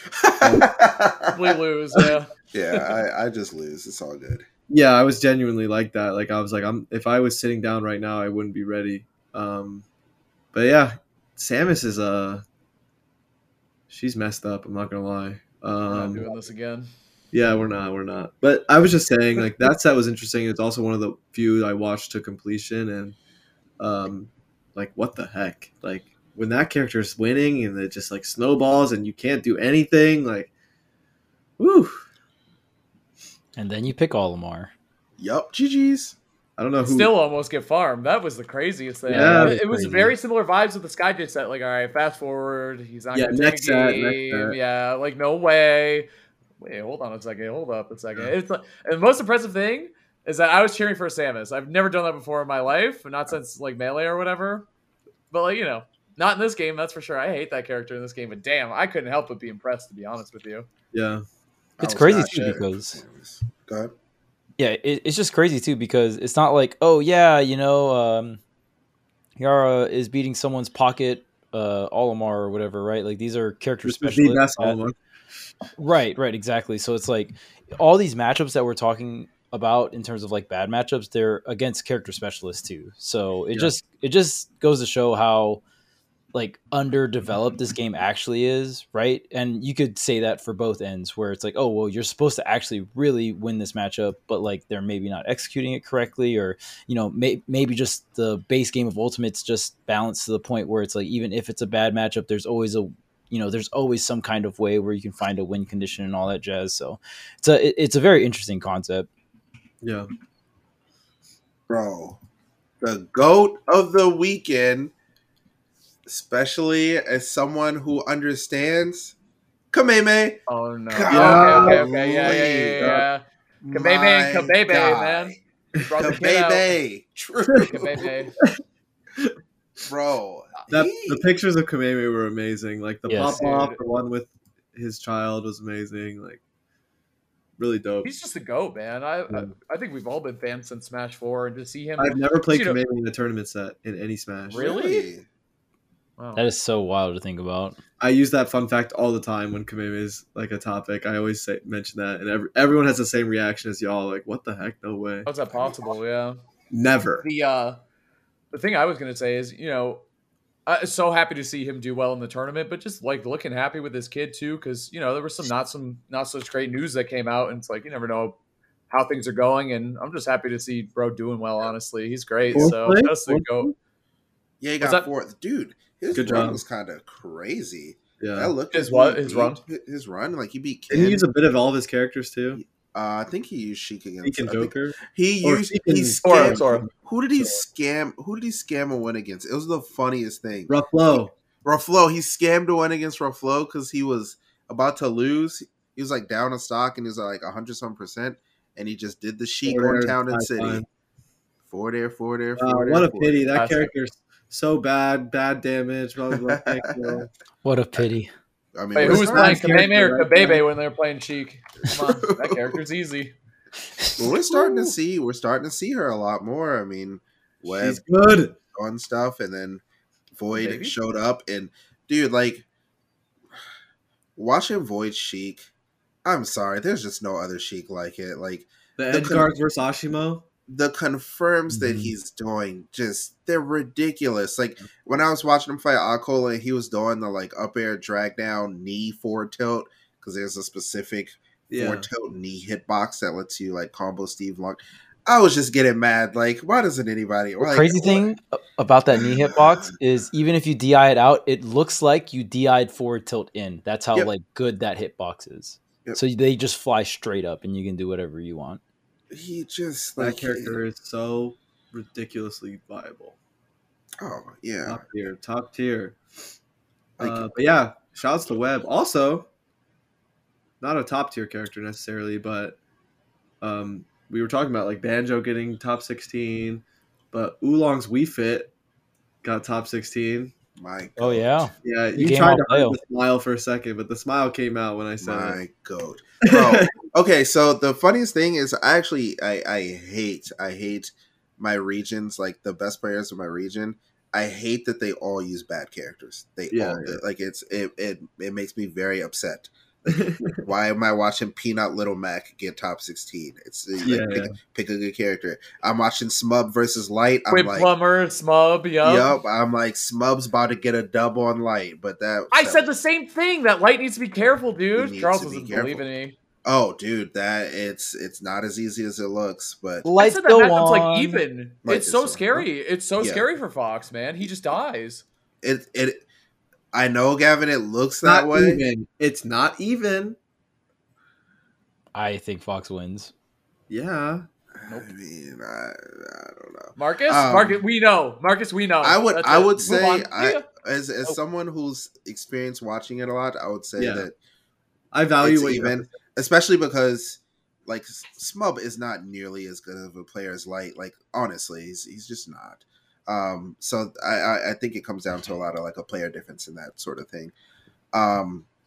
We lose. Yeah. yeah, I, I just lose. It's all good. yeah i was genuinely like that like i was like i'm if i was sitting down right now i wouldn't be ready um but yeah samus is uh she's messed up i'm not gonna lie We're not um doing this again. Yeah we're not we're not but i was just saying like that set was interesting it's also one of the few i watched to completion and um like what the heck like when that character is winning and it just like snowballs and you can't do anything like woo And then you pick Olimar. Yup, GG's. I don't know who. Still almost get farmed. That was the craziest thing. Yeah, it, it was was crazy. very similar vibes with the Skydish set. Like, all right, fast forward. He's not Yeah, going to next take a set, next set. Yeah, like no way. Wait, hold on a second. Hold up a second. It's like, and the most impressive thing is that I was cheering for Samus. I've never done that before in my life, not since like melee or whatever. But like you know, not in this game. That's for sure. I hate that character in this game. But damn, I couldn't help but be impressed. To be honest with you. yeah, I It's crazy too sure. because Go ahead. yeah, it, it's just crazy too because it's not like oh yeah, you know, um, Yara is beating someone's pocket uh Olimar or whatever, right? Like these are character this is the specialists. best that- one. Right, right, exactly. So it's like all these matchups that we're talking about in terms of like bad matchups, they're against character specialists too. So it Yeah. just it just goes to show how like underdeveloped this game actually is, right? And you could say that for both ends where it's like, oh well, you're supposed to actually really win this matchup, but like they're maybe not executing it correctly, or you know, may- maybe just the base game of Ultimate's just balanced to the point where it's like even if it's a bad matchup, there's always a you know there's always some kind of way where you can find a win condition and all that jazz so it's a it- it's a very interesting concept Yeah, Bro, the goat of the weekend, especially as someone who understands Kameme. Oh no. God. Okay, okay, okay. Yeah, yeah, yeah, yeah. Kabebe, My Kabebe, man. Brought the kid out. Kabebe. True. Kabebe. Bro. that he- the pictures of Kameme were amazing. Like the Yes. pop off, the one with his child was amazing. Like really dope. He's just a goat, man. I, I Yeah. I think we've all been fans since Smash Four, and to see him. I've never played you know- in a tournament set in any Smash. Really? Wow. that is so wild to think about I use that fun fact all the time when Kameme is like a topic. I always say mention that, and every, everyone has the same reaction as y'all. Like, what the heck? No way. How's that possible? Yeah. Never. The uh, the thing I was gonna say is, you know, I'm so happy to see him do well in the tournament, but just like looking happy with his kid too, because you know there was some not some not such great news that came out, and it's like you never know how things are going, and I'm just happy to see bro doing well. Honestly, he's great. Fourth so place? just to go. Yeah, he What's got that? fourth. Dude, his Good run job. was kind of crazy. Yeah. That looked His what? His beat- run? His run, like he beat Didn't he Ken. use a bit of all of his characters too? Uh, I think he used Sheik against. Sheik and Joker. He used. Sheik He and- Sora, scammed. Who did he scam? Who did he scam a win against? It was the funniest thing. Ruffalo. Ruffalo, he scammed a win against Ruffalo because he was about to lose. He was like down a stock and he was at like hundred some percent, and he just did the sheik on town and city. five. Four there, four there, Uh, four there. what a pity. there. That That's- character's so bad. Bad damage. Blah blah. blah. What a pity I mean, Wait, who was playing Kameme or character right Kabebe when they were playing Sheik? Come on, that character's easy. well, we're starting to see. We're starting to see her a lot more. I mean, Web She's good. on stuff, and then Void Maybe. showed up, and dude, like watching Void Sheik. I'm sorry, there's just no other Sheik like it. Like The The edge con- guards versus Ashimo. The confirms that Mhm. he's doing just they're ridiculous. Like when I was watching him fight Akola and he was doing the like up air drag down knee forward tilt because there's a specific Yeah. forward tilt knee hitbox that lets you like combo Steve Long. I was just getting mad. Like, why doesn't anybody? the like, crazy what- thing about that knee hitbox is even if you di it out it looks like you di'd forward tilt in that's how Yep. like good that hitbox is Yep. so they just fly straight up and you can do whatever you want he just That like character is so ridiculously viable. Oh yeah, Top tier. Top tier. Like- uh, but yeah, shouts to Webb. Also, not a top tier character necessarily, but um, we were talking about like Banjo getting top 16, but Oolong's Wii Fit got top 16. my oh yeah Yeah, you tried to hide the smile for a second, but the smile came out when I said it. my goat, bro. okay, so the funniest thing is, I actually, I, I hate, I hate my regions, like the best players of my region. I hate that they all use bad characters. They Yeah, all yeah. like it's it, it it makes me very upset. Why am I watching Peanut Little Mac get top sixteen? It's like, Yeah, pick, yeah. pick a good character. I'm watching Smub versus Light. I'm like, Plumber, Smub, yup. yup. I'm like Smub's about to get a dub on Light, but that I that- said the same thing. That light needs to be careful, dude. Charles doesn't believe in me. Oh, dude, that it's it's not as easy as it looks, but lights that go happens on like even. Light it's is so on. scary. It's so Yeah. scary for Fox, man. He just dies. it it. I know, Gavin. It looks Not that way. even. It's not even. i think fox wins Yeah. Nope. I mean, I, I don't know. Marcus, Um, Marcus, we know. Marcus, we know. I would That's I it. would Move say. I, as as Oh. someone who's experienced watching it a lot, I would say Yeah. that I value it's what you even, especially because like Smub is not nearly as good of a player as Light. Like honestly, he's he's just not. Um, so I, I I think it comes down to a lot of like a player difference in that sort of thing. Um,